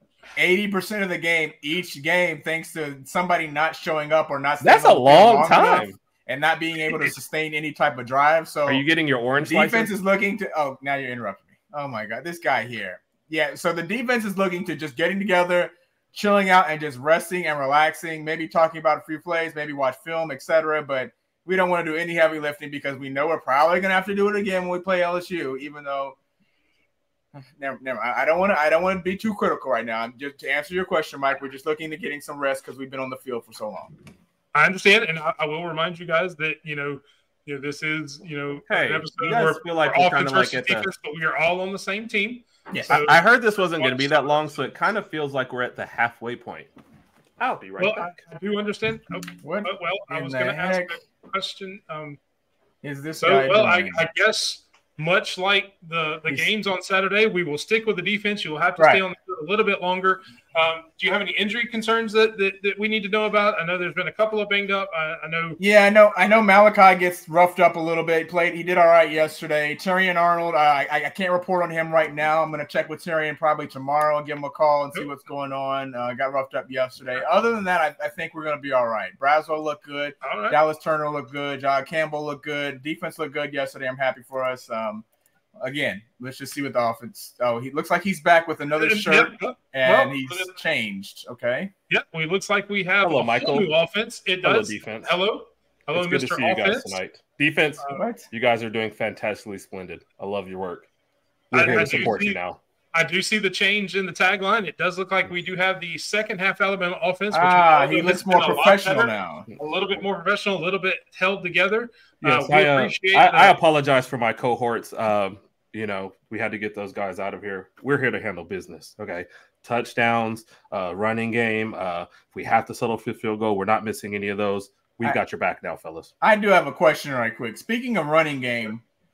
80% of the game each game, thanks to somebody not showing up or not. That's a on the field long time. And not being able to sustain any type of drive. So Are you getting your orange defense license? is looking to oh now you're interrupting me oh my god this guy here yeah so the defense is looking to just getting together chilling out and just resting and relaxing maybe talking about a few plays maybe watch film etc but we don't want to do any heavy lifting because we know we're probably going to have to do it again when we play lsu even though never never i I don't want to i don't want to be too critical right now i'm just to answer your question mike we're just looking to getting some rest because we've been on the field for so long I understand, and I, I will remind you guys that you know, you know, this is you know Hey, an episode you guys where feel like we're we're kind offense like versus defense, but we are all on the same team. Yes So- I, I heard this wasn't going to be that long, so it kind of feels like we're at the halfway point. I'll be right well, back. I do understand. Oh, what but, well, I was going to ask heck a question. Um, is this so, guy well, I. I guess much like the the He's- games on Saturday, we will stick with the defense. You will have to Right. stay on the field a little bit longer. Um, do you have any injury concerns that, that that we need to know about? I know there's been a couple of banged up. I, I know. Yeah, I know. I know Malachi gets roughed up a little bit. He played. He did all right yesterday. Terrion Arnold. Uh, I I can't report on him right now. I'm going to check with Terrion probably tomorrow. and Give him a call and see what's going on. Uh, got roughed up yesterday. Other than that, I, I think we're going to be all right. Braswell looked good. Right. Dallas Turner looked good. John Campbell looked good. Defense looked good yesterday. I'm happy for us. Um, again, let's just see what the offense. Oh, he looks like he's back with another shirt Yep, and well, he's changed. Okay. yep. We looks like we have Hello, a Michael. whole new offense. It does. Hello, does. defense. Hello. Hello, it's good to see you guys tonight. Defense, Uh, What? you guys are doing fantastically splendid. I love your work. We're I- here I to do support you see- now. I do see the change in the tagline. It does look like we do have the second half Alabama offense. Which Ah, he looks more professional better, now. A little bit more professional, a little bit held together. Yes, we I, uh, appreciate I, I apologize for my cohorts. Um, you know, we had to get those guys out of here. We're here to handle business. Okay. Touchdowns, uh, running game. Uh, if we have to settle for field goal, we're not missing any of those. We've I- got your back now, fellas. I do have a question right quick. Speaking of running game,